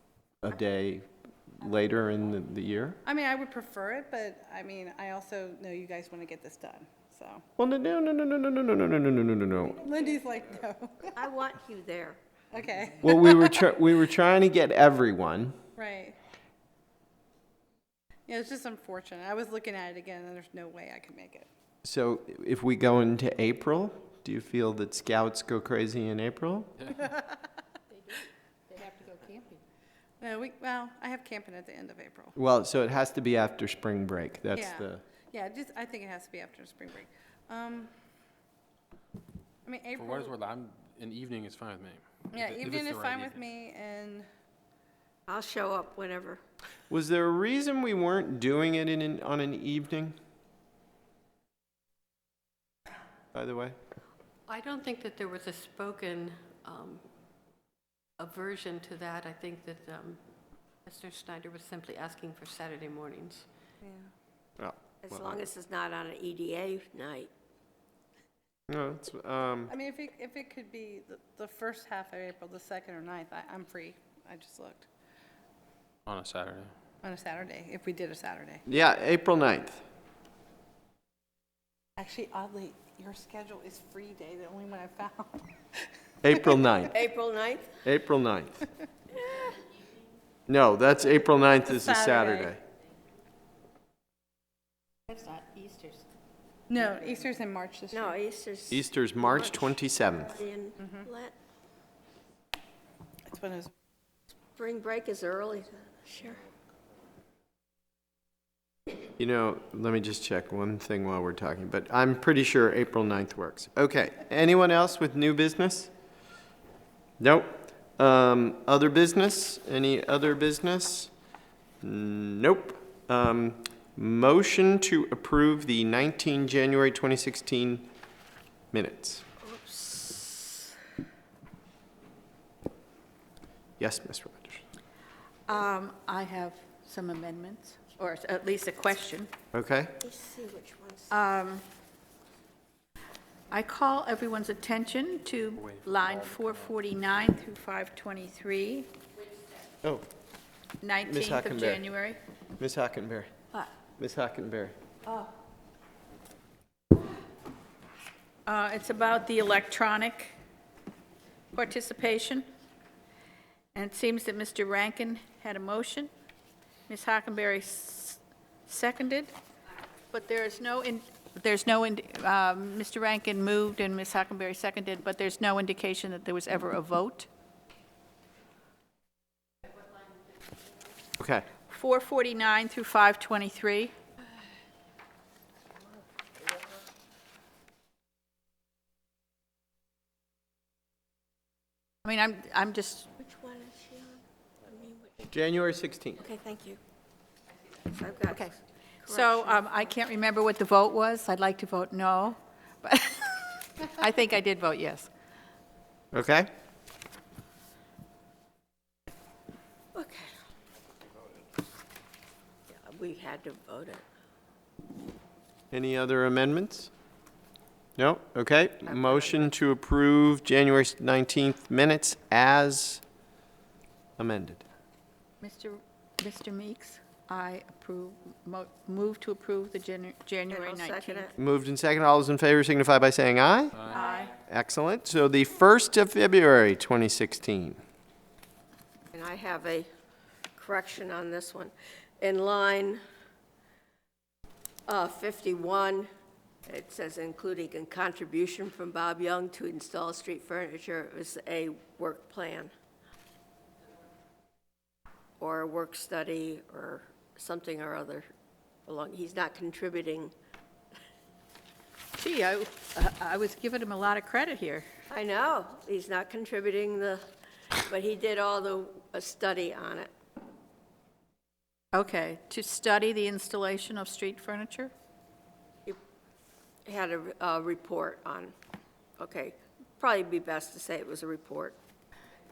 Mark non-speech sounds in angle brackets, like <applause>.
a day later in the, the year? I mean, I would prefer it, but I mean, I also know you guys want to get this done, so. Well, no, no, no, no, no, no, no, no, no, no, no, no, no, no. Lindy's like, no. <laughs> I want you there. Okay, Well, we were try, we were trying to get everyone. right. Yeah, it's just unfortunate. I was looking at it again, and there's no way I could make it. So if we go into April, do you feel that scouts go crazy in April? No, we, well, I have camping at the end of April. Well, so it has to be after spring break. That's Yeah. the Yeah, just, I think it has to be after spring break. Um, I mean, For April. what it's worth, I'm, an evening is fine with me. If Yeah, it- if evening it's is the right fine with evening. me, and I'll show up whenever. Was there a reason we weren't doing it in an, on an evening? By the way, I don't think that there was a spoken um, aversion to that. I think that um, Mr. Schneider was simply asking for Saturday mornings. Oh, well, As long as it's not on an EDA night. no, it's, um, I mean, if it, if it could be the, the first half of April, the second or ninth, I, I'm free. I just looked On a Saturday. on a Saturday, if we did a Saturday. yeah, April 9th. Actually, oddly, your schedule is free day, the only one I found. April <laughs> 9th. April 9th? April 9th. No, that's April 9th is a Saturday. <laughs> Saturday. No, Easter's in March this year. No, Easter's. Easter's March 27th. In- let- It's when it was, Spring break is early, sure. You know, let me just check one thing while we're talking, but I'm pretty sure April 9th works. Okay, anyone else with new business? Nope. Um, other business? Any other business? Nope. Um, motion to approve the 19 January 2016 minutes. Yes, Ms. Rogers. Um, I have some amendments, or at least a question. Okay, Let's see which ones. Um, I call everyone's attention to line 449 through 523, oh, 19th Hockenberry. of January. Ms. Hockenberry. What? Ms. Hockenberry. Uh, It's about the electronic participation, and it seems that Mr. Rankin had a motion. Ms. Hockenberry s- seconded, but there is no, in- there's no, ind- um, Mr. Rankin moved and Ms. Hockenberry seconded, but there's no indication that there was ever a vote. Okay. 449 through 523. I mean, I'm, I'm just, Which one is she on? I mean, which- January 16th. Okay, thank you. So I've got. okay. So um, I can't remember what the vote was. I'd like to vote no, but <laughs> I think I did vote yes. Okay. Okay. Yeah, We had to vote it. Any other amendments? No? Okay. Motion to approve January 19th minutes as amended. Mr. Mr. Meeks, I approve, mo- move to approve the Janu- January And I'll second 19th. it. Moved and second. All those in favor signify by saying aye. Aye. Excellent. So the 1st of February, 2016. And I have a correction on this one. In line uh, 51, it says including a contribution from Bob Young to install street furniture, it was a work plan. Or a work study, or something or other along, he's not contributing. Gee, I, I was giving him a lot of credit here. I know, he's not contributing the, but he did all the, a study on it. Okay, to study the installation of street furniture? had a, a report on, okay, probably be best to say it was a report.